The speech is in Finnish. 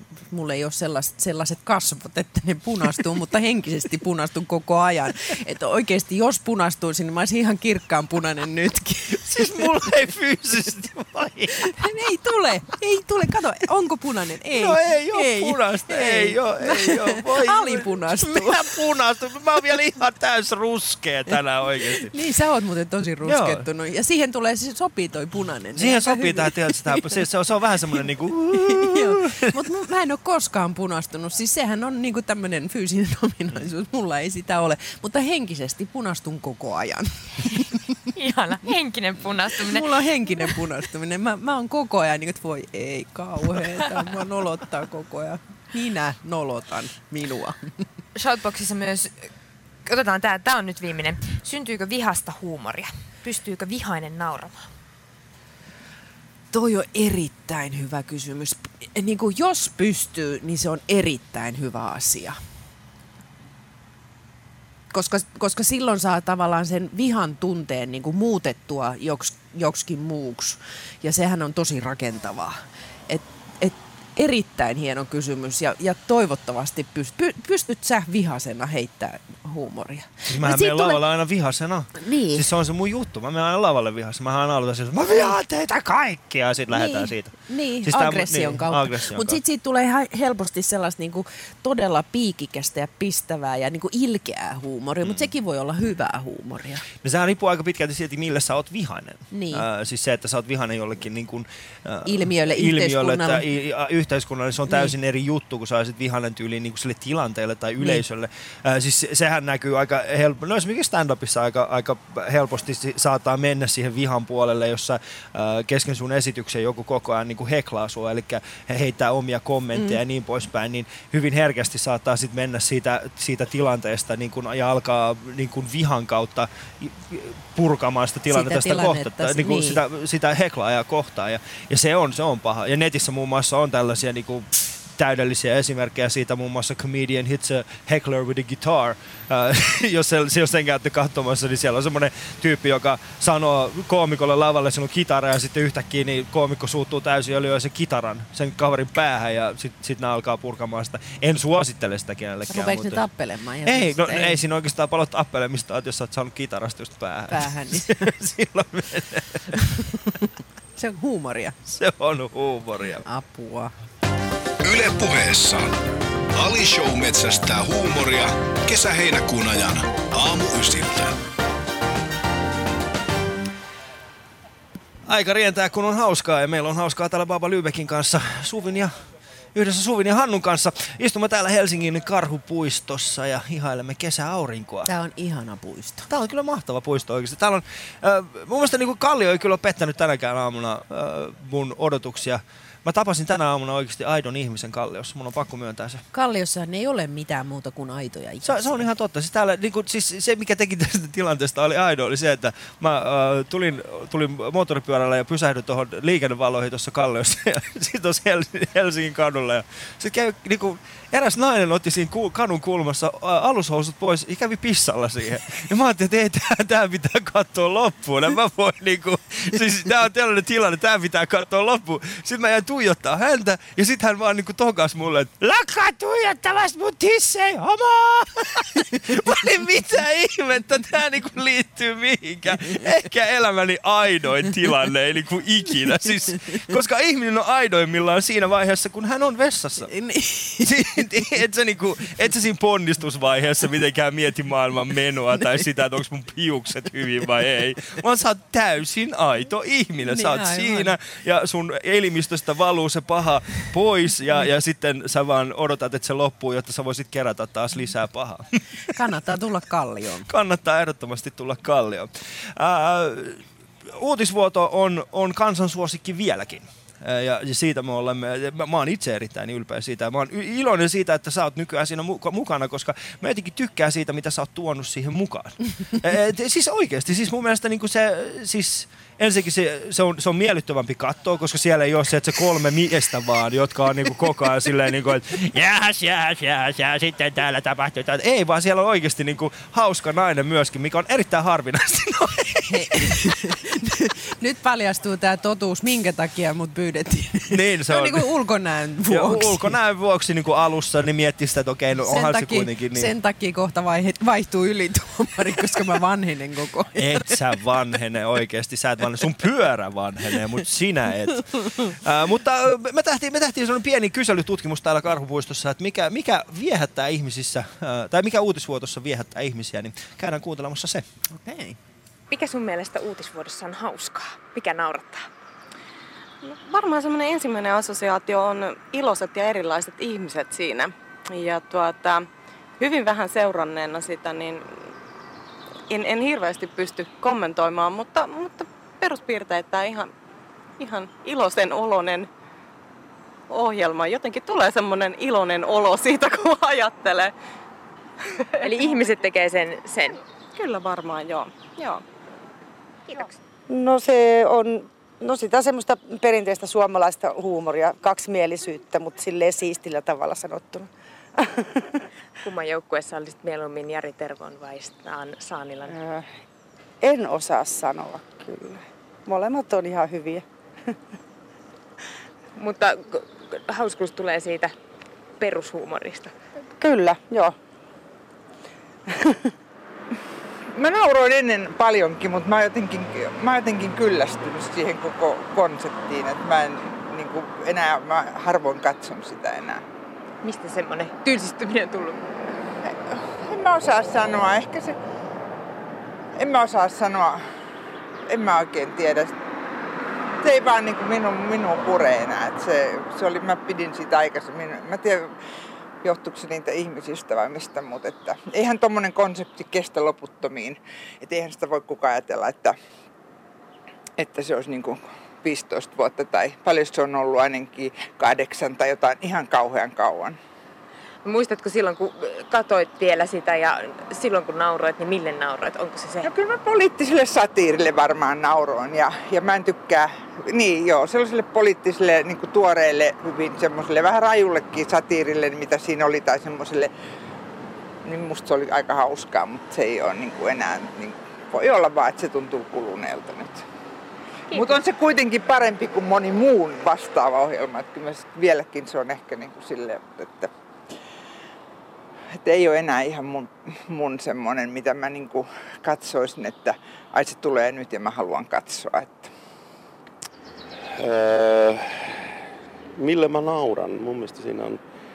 Mulla ei ole sellaiset, sellaiset kasvot, että ne punastuu, mutta henkisesti punastun koko ajan. Että oikeasti jos punastuisin, niin mä olisin ihan kirkkaan punainen nytkin. Siis mulla ei fyysisesti vai? ei tule, ei tule. Kato, onko punainen? Ei. No ei oo punasta, ei oo, ei oo. Voi- Alipunastuu. Minä punastun, mä oon vielä ihan täys ruskea tänään oikeesti. Niin, sä oot muuten tosi ruskettunut. Ja siihen tulee, se sopii toi punainen. Siihen sopii hyvin. Tää, tiedätkö, tää, se, se, on, se on vähän semmonen niinku... Mutta mä en ole koskaan punastunut. Siis sehän on niinku tämmöinen fyysinen ominaisuus. Mulla ei sitä ole. Mutta henkisesti punastun koko ajan. Ihana, henkinen punastuminen. Mulla on henkinen punastuminen. Mä, mä oon koko ajan niin, että voi ei kauheeta. Mua nolottaa koko ajan. Minä nolotan minua. Shoutboxissa myös, otetaan tää, tää on nyt viimeinen. Syntyykö vihasta huumoria? Pystyykö vihainen nauramaan? Toi on erittäin hyvä kysymys. Niin kuin jos pystyy, niin se on erittäin hyvä asia. Koska, koska silloin saa tavallaan sen vihan tunteen niin kuin muutettua joks, joksikin muuksi. Ja sehän on tosi rakentavaa. Et, et erittäin hieno kysymys ja, ja toivottavasti pyst, py, pystyt sä vihasena heittää huumoria. Siis mähän menen lavalle aina vihasena. Niin. Siis se on se mun juttu. Mä menen aina lavalle vihasena. Mä aina aloitan sillä, mä vihaan teitä kaikkia ja sit lähdetään siitä. Niin, Siis aggression niin, kautta. aggression Mutta sitten siitä tulee helposti sellaista niinku todella piikikästä ja pistävää ja niinku ilkeää huumoria, Mm. mutta sekin voi olla hyvää huumoria. No sehän riippuu aika pitkälti siitä, millä sä oot vihainen. Niin. Äh, siis se, että sä oot vihainen jollekin niin kuin, äh, Ilmiölle, ilmiölle että yhteiskunnalle. i- yhteiskunnalle se on täysin eri juttu, kun sä olisit vihainen tyyliin niin kuin sille tilanteelle tai yleisölle. Äh, siis se- sehän näkyy aika helppo, no esimerkiksi stand-upissa aika, aika helposti saattaa mennä siihen vihan puolelle, jossa äh, kesken sun esityksen joku koko ajan niin kuin heklaa sua, eli he heittää omia kommentteja mm. ja niin poispäin, niin hyvin herkästi saattaa sitten mennä siitä, siitä tilanteesta niin kuin, ja alkaa niin kuin vihan kautta purkamaan sitä tilannetta, Sitä sitä, tilannetta, kohtaa, niin kuin niin. sitä, sitä heklaajaa kohtaan. Ja, ja se, on, se on paha. Ja netissä muun muassa on tällaisia niin kuin, täydellisiä esimerkkejä siitä, muun muassa comedian hits a heckler with a guitar. Uh, jos, se, jos sen käytte katsomassa, niin siellä on semmoinen tyyppi, joka sanoo koomikolle lavalle, on kitara ja sitten yhtäkkiä niin koomikko suuttuu täysin ja lyö sen kitaran sen kaverin päähän ja sitten sit nämä alkaa purkamaan sitä. En suosittele sitä kenellekään. Rupeeko ne mutta- tappelemaan? Ei, no, ei. ei siinä oikeastaan paljon tappelemista, että jos sä oot saanut kitarasta just päähän. Päähän, niin Silloin. se on huumoria. se on huumoria. Apua. Yle puheessa. Ali Show metsästää huumoria kesä-heinäkuun ajan aamu ysiltä. Aika rientää, kun on hauskaa ja meillä on hauskaa täällä Baba Lybekin kanssa Suvin ja yhdessä Suvin ja Hannun kanssa. Istumme täällä Helsingin Karhupuistossa ja ihailemme kesäaurinkoa. Tämä on ihana puisto. Tää on kyllä mahtava puisto oikeasti. Täällä on, äh, mun mielestä niin Kallio ei kyllä ole pettänyt tänäkään aamuna äh, mun odotuksia. Mä tapasin tänä aamuna oikeasti aidon ihmisen Kalliossa. Mun on pakko myöntää se. Kalliossahan ei ole mitään muuta kuin aitoja ihmisiä. Se, se on ihan totta. Siis, täällä, niin kuin, siis se, mikä teki tästä tilanteesta oli aido, oli se, että mä äh, tulin, tulin moottoripyörällä ja pysähdyin tuohon liikennevaloihin tuossa Kalliossa. Ja sitten tuossa Hel- Helsingin kadulla. Ja sitten kävi, niin kuin, eräs nainen otti siinä ku, kadun kulmassa alushousut pois ja kävi pissalla siihen. Ja mä ajattelin, että ei, tää, tää pitää katsoa loppuun. En mä voi niinku, siis tää on tällainen tilanne, tää pitää katsoa loppuun. Sitten mä jäin tuijottaa häntä ja sitten hän vaan niinku tokas mulle, että lakkaa tuijottamasta mun tissei, homo! mä olin, mitä ihmettä, tää niinku liittyy mihinkään. Ehkä elämäni aidoin tilanne, ei niinku ikinä. Siis, koska ihminen on aidoimmillaan siinä vaiheessa, kun hän on vessassa. Niin. Et, sä niinku, et sä siinä ponnistusvaiheessa mitenkään mieti maailman menoa tai sitä, että onko mun piukset hyvin vai ei. Vaan sä oot täysin aito ihminen. Sä oot Niin, aivan. siinä ja sun elimistöstä valuu se paha pois ja, ja sitten sä vaan odotat, että se loppuu, jotta sä voisit kerätä taas lisää pahaa. Kannattaa tulla kallioon. Kannattaa ehdottomasti tulla kallioon. Ää, uutisvuoto on, on kansansuosikki vieläkin. Ja siitä me olemme, mä, mä oon itse erittäin ylpeä siitä. Mä oon iloinen siitä, että sä oot nykyään siinä muka- mukana, koska mä jotenkin tykkään siitä, mitä sä oot tuonut siihen mukaan. Et, siis oikeasti, siis mun mielestä niin se, siis ensinnäkin se, se, on, se on miellyttävämpi katsoa, koska siellä ei ole se, että se kolme miestä vaan, jotka on niinku koko ajan silleen, niinku, että jääs, jääs, jääs, ja sitten täällä tapahtuu. jotain. Ei, vaan siellä on oikeasti niinku hauska nainen myöskin, mikä on erittäin harvinaista. No, Nyt paljastuu tämä totuus, minkä takia mut pyydettiin. niin se Se on niinku ulkonäön vuoksi. ulkonäön vuoksi niin alussa niin miettii sitä, että okei, no sen, onhan se takia, kuitenkin niin. sen takia kohta vaihtuu ylituomari, koska mä vanhinen koko ajan. Et sä vanhene oikeasti, sä et vanhene. Sun pyörä vanhenee, mutta sinä et. Ää, mutta me tehtiin, me tehtiin sellainen pieni kyselytutkimus täällä Karhupuistossa, että mikä, mikä viehättää ihmisissä, ää, tai mikä uutisvuotossa viehättää ihmisiä, niin käydään kuuntelemassa se. Okei. Mikä sun mielestä uutisvuodossa on hauskaa? Mikä naurattaa? Varmaan semmoinen ensimmäinen assosiaatio on iloiset ja erilaiset ihmiset siinä. Ja tuota, hyvin vähän seuranneena sitä, niin en, en hirveästi pysty kommentoimaan, mutta, mutta peruspiirteitä ihan, ihan iloisen olonen ohjelma. Jotenkin tulee semmoinen iloinen olo siitä, kun ajattelee. Eli ihmiset tekee sen, sen. Kyllä varmaan, joo. joo. Kiitoksia. No se on no sitä semmoista perinteistä suomalaista huumoria, kaksimielisyyttä, mutta silleen siistillä tavalla sanottuna. Kumman joukkueessa olisit mieluummin Jari Tervon vai Saanilan? Äh, En osaa sanoa kyllä. Molemmat on ihan hyviä. Mutta hauskuus tulee siitä perushuumorista. Kyllä, joo. Mä nauroin ennen paljonkin, mutta mä oon jotenkin, mä oon jotenkin kyllästynyt siihen koko konseptiin, että mä en niin kuin, enää, mä harvoin katson sitä enää. Mistä semmoinen tylsistyminen on tullut? En mä osaa sanoa, ehkä se, en mä osaa sanoa, en mä oikein tiedä. Se ei vaan niin minun, minun pure enää. että se, se oli, mä pidin sitä aikaisemmin, mä tiedän, johtuuko se niitä ihmisistä vai mistä, mutta että eihän tommonen konsepti kestä loputtomiin. Että eihän sitä voi kukaan ajatella, että, että se olisi niin kuin 15 vuotta tai paljon se on ollut ainakin kahdeksan tai jotain ihan kauhean kauan. Muistatko silloin, kun katoit vielä sitä ja silloin kun nauroit, niin mille nauroit? Onko se se? No kyllä mä poliittiselle satiirille varmaan nauroin ja, ja mä en tykkää, niin joo, sellaiselle poliittiselle niin kuin tuoreelle, hyvin semmoiselle vähän rajullekin satiirille, mitä siinä oli, tai semmoiselle, niin musta se oli aika hauskaa, mutta se ei ole niin kuin enää, niin voi olla vaan, että se tuntuu kuluneelta nyt. Mutta on se kuitenkin parempi kuin moni muun vastaava ohjelma, että kyllä vieläkin se on ehkä niin kuin silleen, että että ei ole enää ihan mun, mun semmonen, mitä mä niinku katsoisin, että ai se tulee nyt ja mä haluan katsoa. Että. Öö, mille mä nauran? Mun mielestä siinä on